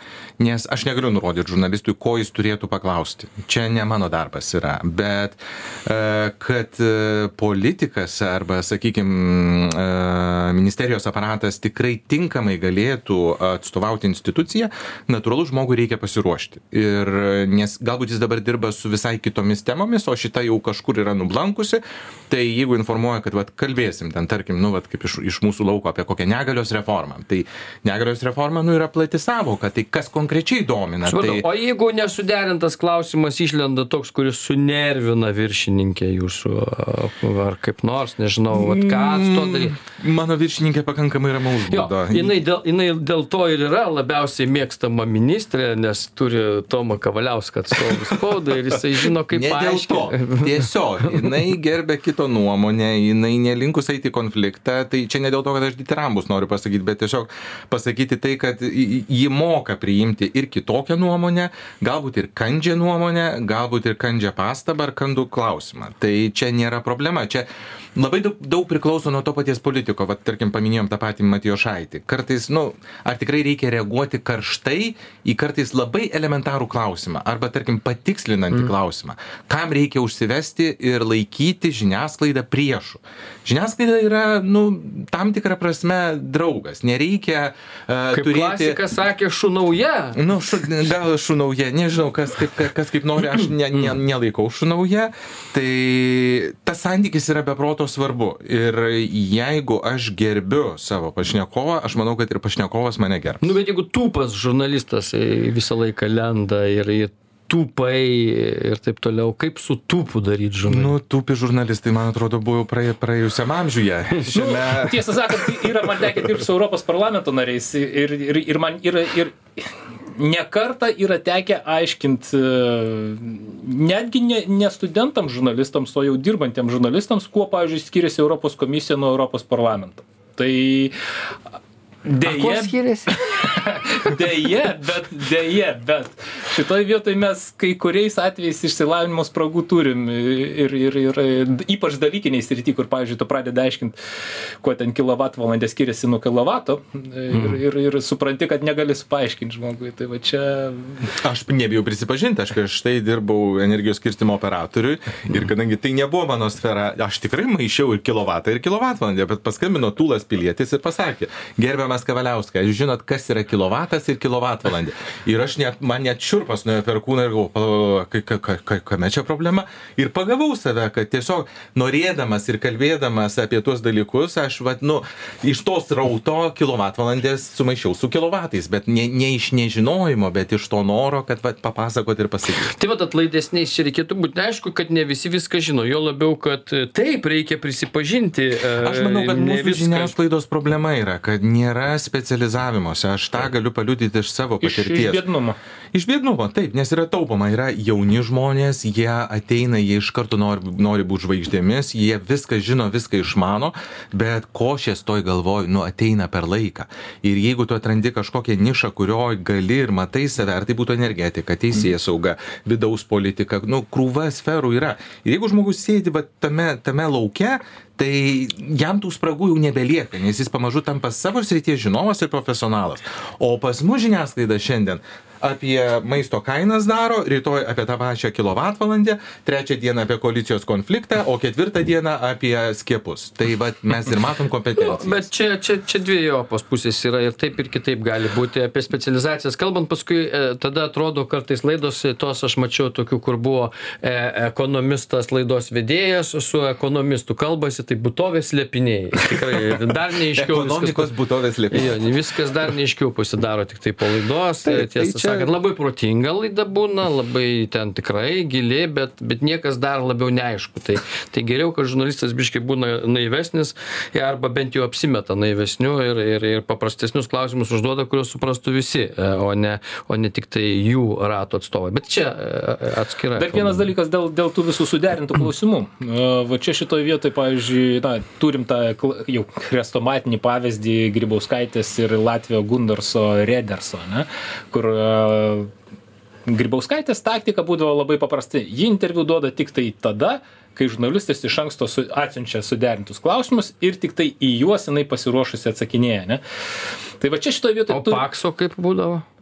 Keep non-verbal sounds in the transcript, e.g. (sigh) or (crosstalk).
Nes aš negaliu nurodyti žurnalistui, ko jis turėtų paklausti. Čia ne mano darbas yra. Bet e, kad e, politikas arba, sakykime, ministerijos aparatas tikrai tinkamai galėtų atstovauti instituciją, natūralu žmogui reikia pasiruošti. Ir nes galbūt jis dabar dirba su visai kitomis temomis, o šita jau kažkur yra nublankusi, tai jeigu informuoja, kad vat, kalbėsim ten, tarkim, nu, vat, kaip iš, iš mūsų lauko apie kokią negalios reformą, tai negalios reforma nu, yra plati savoka, tai kas konkrečiai domina. Supratau. Tai, O jeigu nesuderintas klausimas išlenda toks, kuris sunervina viršininkę jūsų, ar kaip nors, nežinau, vat, ką su to daryti? mano viršininkė pakankamai ramaus būdo. jinai, dėl, jinai dėl to ir yra labiausiai mėgstama ministrė, nes turi Tomą Kavaliauską atstovų spaudą ir jisai žino, kaip Ne dėl to. Tiesiog, jinai gerbė kito nuomonę, jinai nelinkus eiti į konfliktą. Tai čia ne dėl to, kad aš ditirambus noriu pasakyti, bet tiesiog pasakyti tai, kad ji moka priimti ir kitokią nuomonę, galbūt ir kandžią nuomonę, galbūt ir kandžią pastabą ar kandų klausimą. Tai čia nėra problema. Čia labai daug, daug priklauso nuo to paties politiko. Vat, tarkim, paminėjom tą patį Matijošaitį. Kartais, nu, ar tikrai reikia reaguoti karštai į kartais labai elementarų klausimą, arba, tarkim, patikslinantį mm. klausimą, kam reikia užsivesti ir laikyti žiniasklaidą priešų. Žiniasklaida yra, nu, tam tikrą prasme draugas. Nereikia uh, Kaip turėti... Kas sakė šunauja? Nu, šu, gal šunauja, nežinau, kas kaip, kas kaip nori, aš ne, ne, nelaikau šunauja. Tai tas santykis yra beproto svarbu. Ir jeigu aš gerbiu savo pašnekovą, aš manau, kad ir pašnekovas mane gerbs. Nu, bet jeigu tūpas žurnalistas e, visą laiką lenda ir, ir tūpai ir taip toliau. Kaip su tūpu daryti žurnalistai? Nu, tūpi žurnalistai, man atrodo, buvo praė, praėjusiam amžiuje. (laughs) Šiame... Nu, tiesą sakant, yra man tekę dirbti su Europos parlamento nariais ir, ir, ir man yra ir nekarta yra tekę aiškinti netgi ne, ne studentams žurnalistams, o jau dirbantiems žurnalistams, kuo, pavyzdžiui, skiriasi Europos komisija nuo Europos parlamento. Tai Deja, skiriasi. (laughs) deja, bet deja, bet šitoj vietoj mes kai kuriais atvejais išsilavinimo spragų turim ir, ir, ir ypač dalykiniai srity, kur, pavyzdžiui, tu pradedi aiškinti, kuo ten kilovatvalandė skiriasi nuo kilovato ir, mm. ir, ir supranti, kad negali paaiškinti žmogui. Tai va čia. Aš nebijau prisipažinti, aš prieš tai dirbau energijos skirstimo operatoriui ir kadangi tai nebuvo mano sfera, aš tikrai maišiau ir kilovatą, ir kilovatvalandę, bet paskambino Tūlas pilietis ir pasakė, gerbiam gerbiamas Kavaliauskas, jūs žinot, kas yra kilovatas ir kilovatvalandė. Ir aš net, man net šiurpas nuėjo per kūną ir galvoju, kame čia problema. Ir pagavau save, kad tiesiog norėdamas ir kalbėdamas apie tuos dalykus, aš, vat, nu, iš tos rauto kilovatvalandės sumaišiau su kilovatais, bet ne, ne iš nežinojimo, bet iš to noro, kad vat, papasakoti ir pasakyti. Tai vad atlaidesniais čia reikėtų būti, aišku, kad ne visi viską žino, jo labiau, kad taip reikia prisipažinti. Aš manau, kad mūsų viską... žiniasklaidos problema yra, kad nėra nėra specializavimosi. Aš tą galiu paliudyti iš savo patirties. Iš, iš biednumo. Iš biednumo, taip, nes yra taupoma. Yra jauni žmonės, jie ateina, jie iš karto nori, nori būti žvaigždėmis, jie viską žino, viską išmano, bet košės toj galvoj, nu, ateina per laiką. Ir jeigu tu atrandi kažkokią nišą, kurioje gali ir matai save, ar tai būtų energetika, teisėja sauga, vidaus politika, nu, krūva sferų yra. Ir jeigu žmogus sėdi va, tame, tame lauke, tai jam tų spragų jau nebelieka, nes jis pamažu tampa savo srities žinovas ir profesionalas. O pas mus žiniasklaida šiandien apie maisto kainas daro, rytoj apie tą pačią kilovatvalandę, trečią dieną apie koalicijos konfliktą, o ketvirtą dieną apie skiepus. Tai va, mes ir matom kompetenciją. Nu, bet čia, čia, čia dviejopos pusės yra ir taip ir kitaip gali būti apie specializacijas. Kalbant paskui, e, tada atrodo kartais laidos, tos aš mačiau tokių, kur buvo e, ekonomistas laidos vedėjas su ekonomistu kalbasi, tai būtovės lėpiniai. Tikrai dar neiškiau. (laughs) Ekonomikos būtovės lėpiniai. Viskas dar neiškiau pasidaro tik tai po laidos. Tai, tiesą tai čia sakant labai protinga laida būna labai ten tikrai gili bet bet niekas dar labiau neaišku. Tai tai geriau kad žurnalistas biškį būna naivesnis arba bent jau apsimeta naivesniu ir ir ir paprastesnius klausimus užduoda kuriuos suprastų visi e, o ne o ne tiktai jų rato atstovai. Bet čia e, atskira dar vienas dalykas dėl dėl tų visų suderintų klausimų. E, va čia šitoj vietoj pavyzdžiui na turim tą jau chrestomatinį pavyzdį grybauskaitės ir latvio gundarso rederso ane kur Grybauskaitės taktika būdavo labai paprastai. Ji interviu duoda tik tai tada, kai žurnalistas iš anksto su, atsiunčia suderintus klausimus ir tik tai į juos jinai pasiruošusi atsakinėja. Ne? Tai va čia šitoje vietoje. O tu... Pakso kaip būdavo?